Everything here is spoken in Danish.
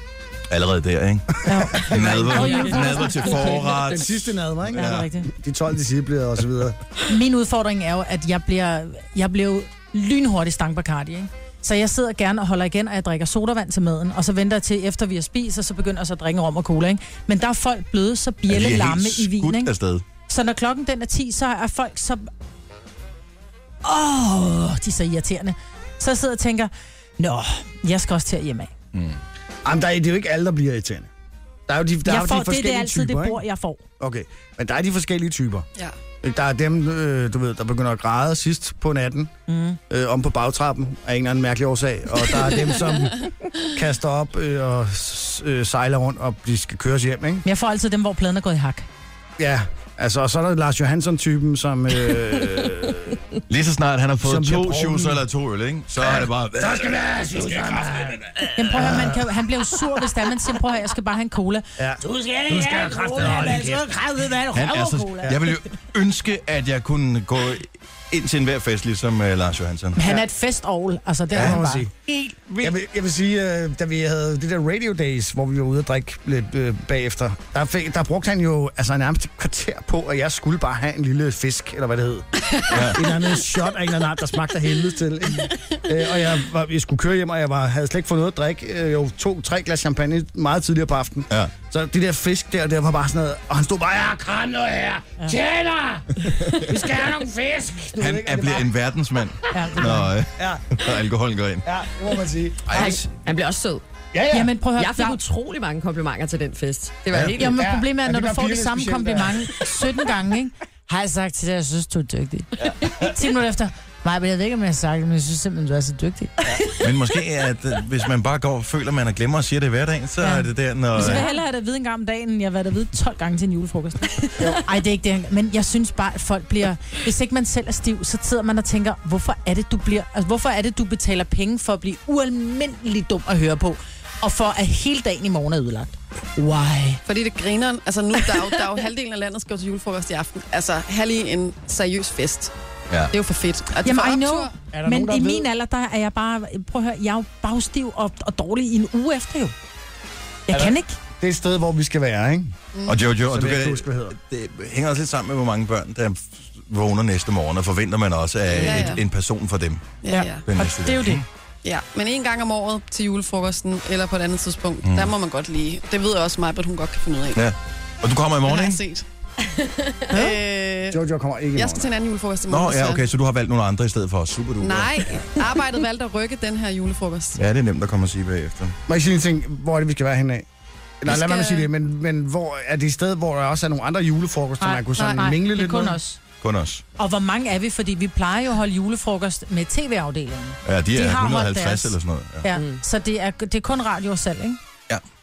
Allerede der, ikke? Ja. Nadver, Og julefrokosten. nadver til forret. den sidste nadver, ikke? det Ja. er rigtigt. De 12 disciple og så videre. Min udfordring er jo, at jeg bliver, jeg bliver jo lynhurtigt stangbacardi, ikke? Så jeg sidder gerne og holder igen, og jeg drikker sodavand til maden, og så venter jeg til, efter vi har spist, og så begynder jeg så at drikke rom og cola, ikke? Men der er folk bløde, så Ja, Altså, de er bjælle helt lamme i vin, skudt altså. ikke? Afsted. Så når klokken den er 10, så er folk så... Åh, oh, de er så irriterende. Så jeg sidder og tænker, nå, jeg skal også til at hjem af. Mm. Jamen, der er, det er jo ikke alle, der bliver irriterende. Der er jo de, der er jeg jo får, de det, det forskellige er altid typer, det bord, ikke? jeg får. Okay, men der er de forskellige typer. Ja. Ikke? Der er dem, øh, du ved, der begynder at græde sidst på natten, mm. øh, om på bagtrappen, af en eller anden mærkelig årsag. Og der er dem, som kaster op øh, og s- øh, sejler rundt, og de skal køres hjem, ikke? Men jeg får altid dem, hvor pladen er gået i hak. Ja, altså, og så er der Lars Johansson-typen, som... Øh, Lige så snart han har Som fået bliver to brun. shoes eller to øl, ikke? så er det bare... Så skal Jamen, prøv at høre, man kan, han bliver jo sur, hvis der man siger, prøv at høre, jeg skal bare have en cola. ja. Du skal ikke have cola, man skal kræve med en han er så... Jeg ville jo ønske, at jeg kunne gå ind til enhver fest, ligesom uh, Lars Johansson. Han er et festovl, altså det er Ja, må han man bare. sige. Jeg vil, jeg vil sige, øh, da vi havde det der Radio Days, hvor vi var ude og drikke lidt øh, bagefter, der, fik, der brugte han jo altså nærmest et kvarter på, at jeg skulle bare have en lille fisk, eller hvad det hed. Ja. En eller anden shot af en eller anden, der smagte af helvede til. ikke? Øh, og jeg, var, jeg skulle køre hjem, og jeg var, havde slet ikke fået noget at drikke. Øh, Jeg tog tre glas champagne meget tidligere på aftenen. Ja. Så det der fisk der, der var bare sådan noget, og han stod bare, ja, kom nu her, tjener! Vi skal have nogle fisk! Du ved Han ikke, er og det bliver en verdensmand, Ja, det er når, øh, bare- når alkoholen går ind. Ja, ja, det må man sige. Ej, Han, hvis- han bliver også sød. Ja, ja. Jamen, prøv at høre, Jeg fik der- utrolig mange komplimenter til den fest. Det var Ja. ja. helt... Jamen, Ja, problemet er, ja, når det du gør får det pigerne samme specielt, kompliment 17 gange, ikke? har jeg sagt til dig, jeg synes, du er dygtig. 10 minutter efter, nej, men jeg ved ikke, om jeg har sagt det, men jeg synes simpelthen, du er så dygtig. Men måske, at øh, hvis man bare går og føler, at man er glemmer og siger det i hverdagen, så Ja. er det der, når... Men så vil øh, jeg hellere have det at vide en gang om dagen, end jeg har været at vide 12 gange til en julefrokost. Ej, det er ikke det. Men jeg synes bare, at folk bliver... Hvis ikke man selv er stiv, så sidder man og tænker, hvorfor er det, du, bliver, altså, hvorfor er det, du betaler penge for at blive ualmindelig dum at høre på? og for at hele dagen i morgen er ødelagt. Why? Fordi det griner, altså nu, der er, jo, der er jo halvdelen af landet, der skal jo til julefrokost i aften. Altså, her lige en seriøs fest. Ja. Det er jo for fedt. Og det Jamen, får I know, optur. Er der men nogen, der i ved- min alder, der er jeg bare, prøv at høre, jeg er jo bagstiv og, og dårlig i en uge efter jo. Jeg Altså, der- kan ikke. Det er et sted, hvor vi skal være, ikke? Mm. Og Jojo, Så og du vil jeg ikke kan, huske, hvad det det hænger også lidt sammen med, hvor mange børn, der f- vågner næste morgen, og forventer man også af Ja, ja, ja. ja. Et, en person for dem. Ja, ja. Den Og næste det er jo dag. det. ja. Men en gang om året til julefrokosten, eller på et andet tidspunkt, mm. der må man godt lige. Det ved jeg også mig, at hun godt kan finde ud af. Ja. Og du kommer i Det morgen, har jeg ikke? set. øh, Jojo kommer ikke i jeg skal til en anden julefrokost i morgen. Nå, ja, desværre. okay, så du har valgt nogle andre i stedet for os. Super du. Nej, arbejdet valgte at rykke den her julefrokost. Ja, det er nemt at komme og sige bagefter. morgen. Må jeg sige en ting? Hvor er det, vi skal være henne af? Nej, Vi lad mig skal- sige det, men, men hvor er det et sted, hvor der også er nogle andre julefrokoster, man kunne sådan mingle det er lidt kun med? os. Kun os. Og hvor mange er vi? Fordi vi plejer jo at holde julefrokost med tv-afdelingen. Ja, de er har holdt 150 deres. eller sådan noget. Ja. Ja, mm. så det er, det er kun radio og salg, ikke? er